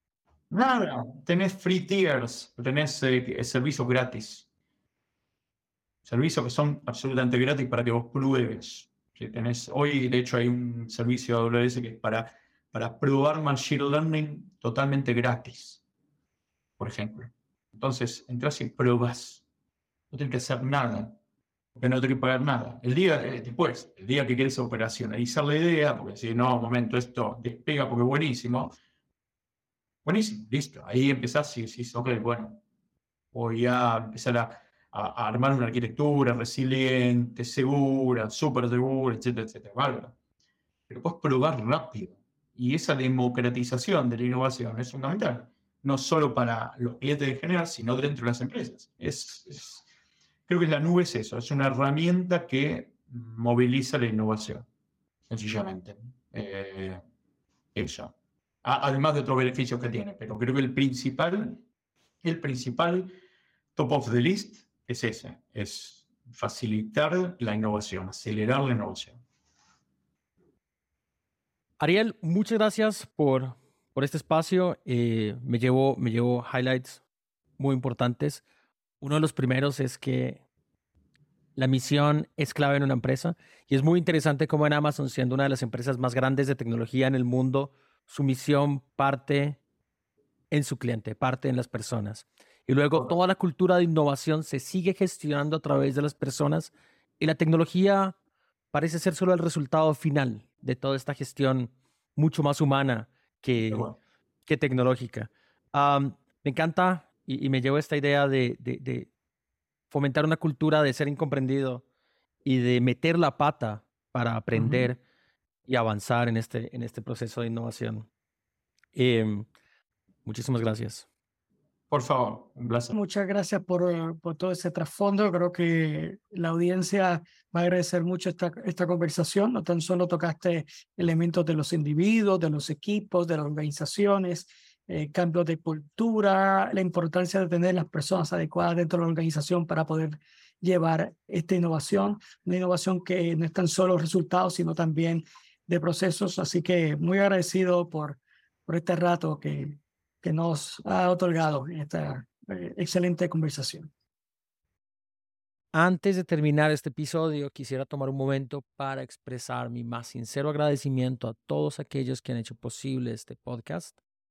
Nada, tenés free tiers, tenés eh, servicios gratis. Servicios que son absolutamente gratis para que vos pruebes. hoy, de hecho, hay un servicio AWS que es para para probar Machine Learning totalmente gratis, por ejemplo. Entonces, entras y pruebas. No tienes que hacer nada, porque no tienes que pagar nada. El día eh, después, el día que quieres operacionalizar la idea, porque si no, un momento, esto despega porque es buenísimo. Buenísimo, listo. Ahí empezás y decís, ok, bueno, voy a empezar a, a armar una arquitectura resiliente, segura, súper segura, etcétera, etcétera. Bárbaro. Pero puedes probar rápido. Y esa democratización de la innovación es fundamental, no solo para los clientes en general, sino dentro de las empresas. Es, creo que la nube es eso, es una herramienta que moviliza la innovación, sencillamente. Eh, eso. además de otros beneficios que tiene, pero creo que el principal, el principal top of the list es ese, es facilitar la innovación, acelerar la innovación. Ariel, muchas gracias por, por este espacio. Eh, me, llevo, me llevo highlights muy importantes. Uno de los primeros es que la misión es clave en una empresa y es muy interesante cómo en Amazon, siendo una de las empresas más grandes de tecnología en el mundo, su misión parte en su cliente, parte en las personas. Y luego toda la cultura de innovación se sigue gestionando a través de las personas y la tecnología parece ser solo el resultado final de toda esta gestión mucho más humana que, que tecnológica. me encanta y, me llevo esta idea de, de, fomentar una cultura de ser incomprendido y de meter la pata para aprender y avanzar en este, en este proceso de innovación. Em, muchísimas gracias. Por favor, un placer. Muchas gracias por, por, todo ese trasfondo. Creo que la audiencia va a agradecer mucho esta, esta conversación. No tan solo tocaste elementos de los individuos, de los equipos, de las organizaciones, eh, cambios de cultura, la importancia de tener las personas adecuadas dentro de la organización para poder llevar esta innovación, una innovación que no es tan solo resultados, sino también de procesos. Así que muy agradecido por, por este rato que, que nos ha otorgado esta eh, excelente conversación. Antes de terminar este episodio, quisiera tomar un momento para expresar mi más sincero agradecimiento a todos aquellos que han hecho posible este podcast.